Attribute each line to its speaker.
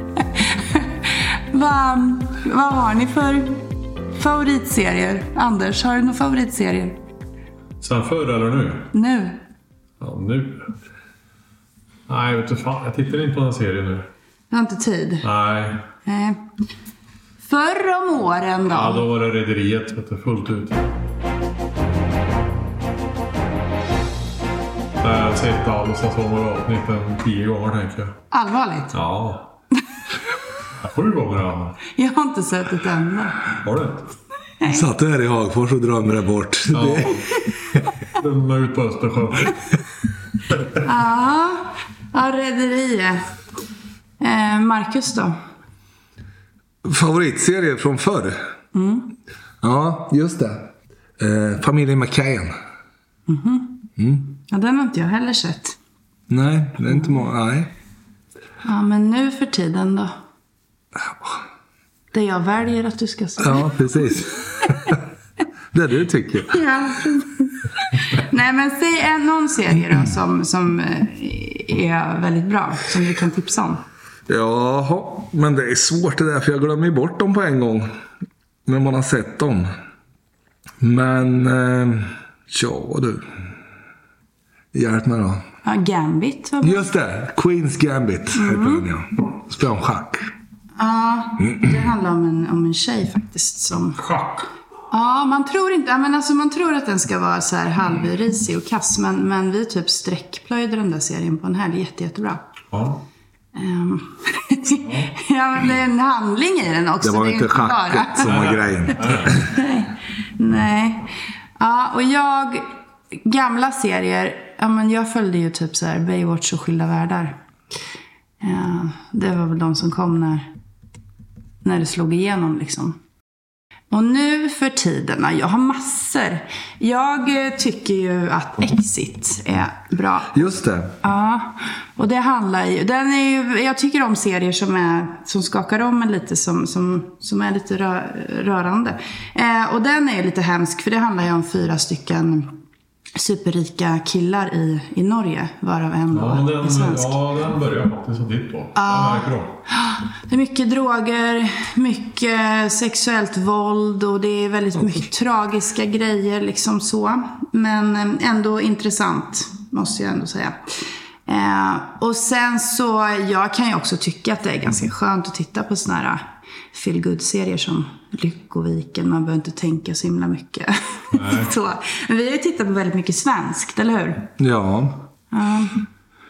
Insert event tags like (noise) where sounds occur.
Speaker 1: Vad vad har ni för favoritserier? Anders, har du några favoritserier?
Speaker 2: Sen förr eller nu?
Speaker 1: Nu?
Speaker 2: Ja, nu. Nej, vet du fan. Jag tittar inte på den serien nu.
Speaker 1: Jag har inte tid.
Speaker 2: Nej.
Speaker 1: Nej. Förr om åren då?
Speaker 2: Ja, då var det Rederiet, vet du, fullt ut. Nej, Jag har sett Dallas sommaravsnitten tio gånger, tänker jag.
Speaker 1: Allvarligt?
Speaker 2: Ja. Sju gånger har
Speaker 1: Jag har inte sett ett enda.
Speaker 2: jag. Har du inte?
Speaker 3: Satt här i Hagfors och drömde det bort.
Speaker 2: Ja. Den var ut på Östersjön.
Speaker 1: Ja, ja Rederiet. Eh, Marcus då?
Speaker 3: Favoritserie från förr?
Speaker 2: Mm.
Speaker 3: Ja, just det. Eh, familjen McCain.
Speaker 1: Ja, den har inte jag heller sett.
Speaker 3: Nej, det är inte många. Nej.
Speaker 1: Ja, men nu för tiden då? Det jag väljer att du ska se.
Speaker 3: Ja, precis. (laughs) det du tycker.
Speaker 1: Ja. (laughs) Nej, men säg en, någon serie då som, som eh, är väldigt bra, som du kan tipsa om.
Speaker 3: Jaha, men det är svårt det där för jag glömmer ju bort dem på en gång. När man har sett dem. Men, eh, ja du. Hjälp mig då.
Speaker 1: Ja, Gambit var bra.
Speaker 3: Just det, Queens Gambit heter
Speaker 2: Mm.
Speaker 3: den ja. Spelar om schack.
Speaker 1: Ja, det handlar om en, om en tjej faktiskt som...
Speaker 2: Schack.
Speaker 1: Ja, man tror inte... ja, Men alltså, man tror att den ska vara så här halvrisig och kass, men, men vi typ sträckplöjde den där serien på en helg jätte, jättebra.
Speaker 2: Ja.
Speaker 1: Ehm, (laughs) ja, men det är en handling i den också.
Speaker 3: Det var
Speaker 1: är
Speaker 3: ju inte
Speaker 1: bara-
Speaker 3: schacket som var grejen.
Speaker 1: Nej. Ja, och jag... Gamla serier. Ja, men jag följde ju typ så här Baywatch och Skilda Världar. Ja, det var väl de som kom när, när det slog igenom liksom. Och nu för tiden, ja, jag har massor. Jag eh, tycker ju att Exit är bra.
Speaker 3: Just det.
Speaker 1: Ja, och det handlar ju, den är ju, jag tycker om serier som, är, som skakar om en lite, som, som, som är lite rö, rörande. Eh, och den är ju lite hemsk, för det handlar ju om fyra stycken superrika killar i, i Norge, varav en
Speaker 2: Ja,
Speaker 1: då är
Speaker 2: den,
Speaker 1: svensk.
Speaker 2: ja, den börjar jag faktiskt att titta på. Ja. Den verkar bra.
Speaker 1: Det är mycket droger, mycket sexuellt våld och det är väldigt mycket
Speaker 2: Mm.
Speaker 1: tragiska grejer liksom så. Men eh, ändå intressant, måste jag ändå säga. Eh, och sen så, jag kan ju också tycka att det är
Speaker 2: Mm.
Speaker 1: ganska skönt att titta på såna här feel good serier som Lyckoviken. Man behöver inte tänka så himla mycket. (laughs) så. Men vi har ju tittat på väldigt mycket svenskt, eller hur?
Speaker 3: Ja.